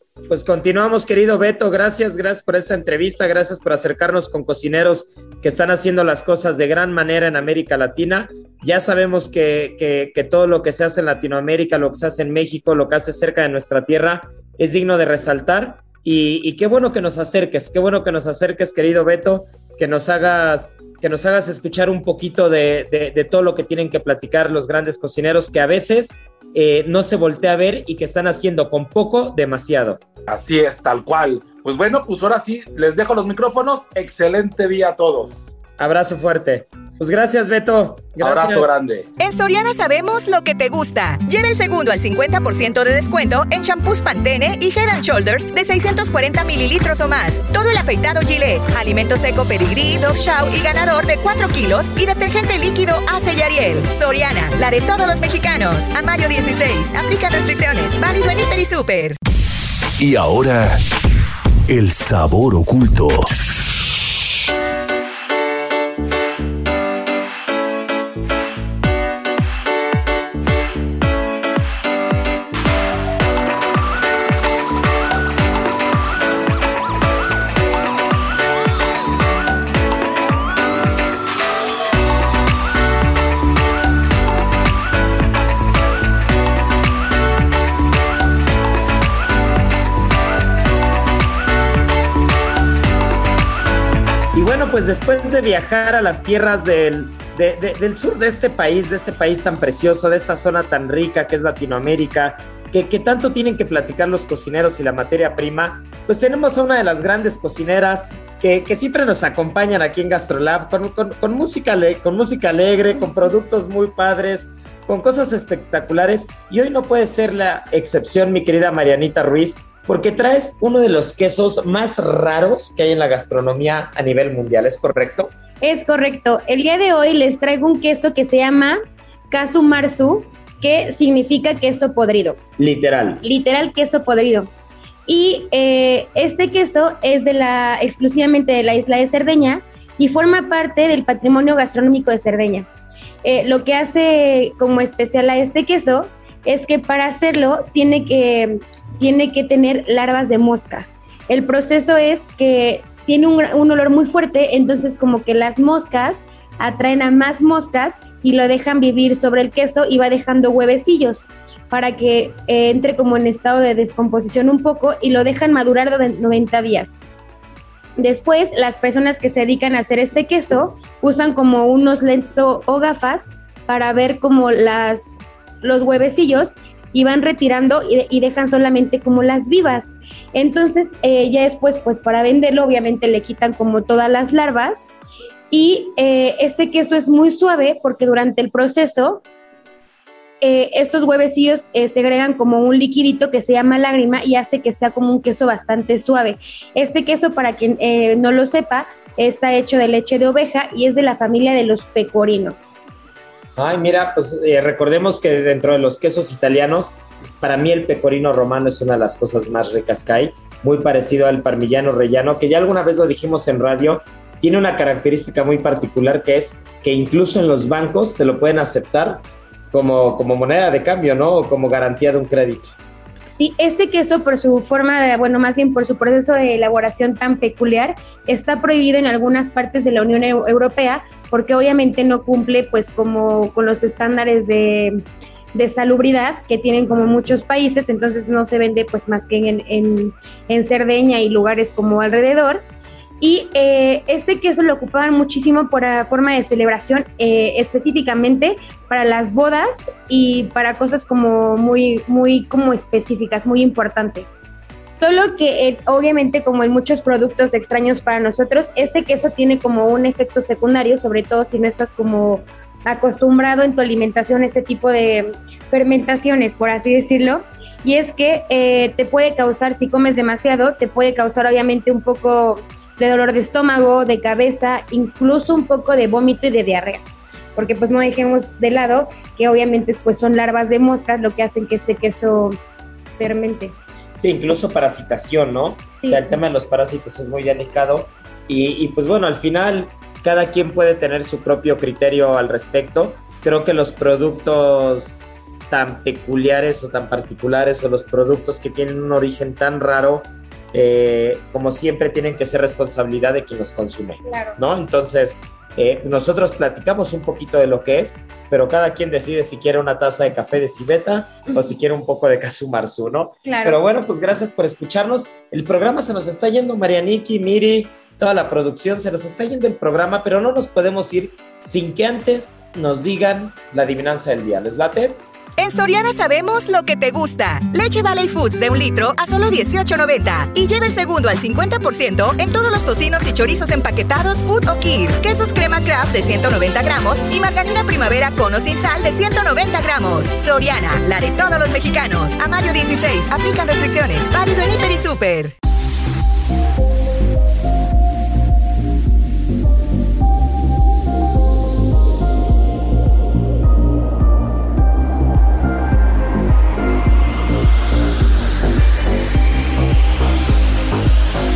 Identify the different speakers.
Speaker 1: Pues continuamos, querido Beto. Gracias, gracias por esta entrevista. Gracias por acercarnos con cocineros que están haciendo las cosas de gran manera en América Latina. Ya sabemos que, todo lo que se hace en Latinoamérica, lo que se hace en México, lo que hace cerca de nuestra tierra, es digno de resaltar. Y, qué bueno que nos acerques, qué bueno que nos acerques, querido Beto, que nos hagas que nos hagas escuchar un poquito de, de todo lo que tienen que platicar los grandes cocineros que a veces eh, no se voltea a ver y que están haciendo con poco demasiado.
Speaker 2: Así es, tal cual. Pues bueno, pues ahora sí, les dejo los micrófonos. Excelente día a todos.
Speaker 1: Abrazo fuerte. Pues gracias, Beto.
Speaker 2: Abrazo grande.
Speaker 3: En Soriana sabemos lo que te gusta. Lleva el segundo al 50% de descuento en shampoos Pantene y Head and Shoulders de 640 mililitros o más. Todo el afeitado Gillette, alimento seco Pedigree, Dog Chow y ganador de 4 kilos y detergente líquido Ace y Ariel. Soriana, la de todos los mexicanos. A mayo 16. Aplica restricciones. Válido en Hiper y Super.
Speaker 4: Y ahora, el sabor oculto.
Speaker 1: Pues después de viajar a las tierras del, del sur de este país, de este país tan precioso, de esta zona tan rica que es Latinoamérica, que, tanto tienen que platicar los cocineros y la materia prima, pues tenemos a una de las grandes cocineras que, siempre nos acompañan aquí en Gastrolab, con, con, música, con música alegre, con productos muy padres, con cosas espectaculares. Y hoy no puede ser la excepción, mi querida Marianita Ruiz, porque traes uno de los quesos más raros que hay en la gastronomía a nivel mundial, ¿es correcto?
Speaker 5: Es correcto. El día de hoy les traigo un queso que se llama Casu Marzu, que significa queso podrido.
Speaker 1: Literal.
Speaker 5: Literal queso podrido. Y eh, este queso es de la exclusivamente de la isla de Cerdeña y forma parte del patrimonio gastronómico de Cerdeña. Eh, lo que hace como especial a este queso es que para hacerlo tiene que tiene que tener larvas de mosca. El proceso es que tiene un, olor muy fuerte, entonces como que las moscas atraen a más moscas y lo dejan vivir sobre el queso y va dejando huevecillos para que eh, entre como en estado de descomposición un poco y lo dejan madurar de 90 días. Después, las personas que se dedican a hacer este queso usan como unos lentes o, gafas para ver como las, los huevecillos y van retirando y, dejan solamente como las vivas. Entonces, eh, ya después, pues para venderlo, obviamente le quitan como todas las larvas. Y eh, este queso es muy suave porque durante el proceso eh, estos huevecillos segregan como un liquidito que se llama lágrima y hace que sea como un queso bastante suave. Este queso, para quien no lo sepa, está hecho de leche de oveja y es de la familia de los pecorinos.
Speaker 1: Ay, mira, pues recordemos que dentro de los quesos italianos, para mí el pecorino romano es una de las cosas más ricas que hay, muy parecido al parmigiano rellano, que ya alguna vez lo dijimos en radio, tiene una característica muy particular que es que incluso en los bancos te lo pueden aceptar como, como moneda de cambio, ¿no? O como garantía de un crédito.
Speaker 5: Sí, este queso por su forma de, bueno, más bien por su proceso de elaboración tan peculiar, está prohibido en algunas partes de la Unión Europea porque obviamente no cumple pues como con los estándares de, de salubridad que tienen como muchos países, entonces no se vende pues más que en, en, en Cerdeña y lugares como alrededor. Y eh, este queso lo ocupaban muchísimo por forma de celebración, eh, específicamente para las bodas y para cosas como muy, muy como específicas, muy importantes. Solo que eh, obviamente como en muchos productos extraños para nosotros, este queso tiene como un efecto secundario, sobre todo si no estás como acostumbrado en tu alimentación a este tipo de fermentaciones, por así decirlo, y es que te puede causar, si comes demasiado, te puede causar obviamente un poco de dolor de estómago, de cabeza, incluso un poco de vómito y de diarrea. Porque pues no dejemos de lado que obviamente pues son larvas de moscas lo que hacen que este queso fermente.
Speaker 1: Sí, incluso parasitación, ¿no? Sí. O sea, el tema de los parásitos es muy delicado y, y pues bueno, al final cada quien puede tener su propio criterio al respecto. Creo que los productos tan peculiares o tan particulares o los productos que tienen un origen tan raro eh, como siempre tienen que ser responsabilidad de quien los consume, ¿no? Entonces, eh, nosotros platicamos un poquito de lo que es, pero cada quien decide si quiere una taza de café de civeta o si quiere un poco de Marzu, ¿no? Pero bueno, pues gracias por escucharnos. El programa se nos está yendo, Marianiki, Miri, toda la producción, se nos está yendo el programa, pero no nos podemos ir sin que antes nos digan la adivinanza del día. ¿Les late?
Speaker 3: En Soriana sabemos lo que te gusta. Leche Valley Foods de un litro a solo 18.90. Y lleva el segundo al 50% en todos los tocinos y chorizos empaquetados Food o Kir. Quesos crema craft de 190 gramos y margarina primavera con o sin sal de 190 gramos. Soriana, la de todos los mexicanos. A mayo 16. Aplican restricciones. Válido en Hiper y Super.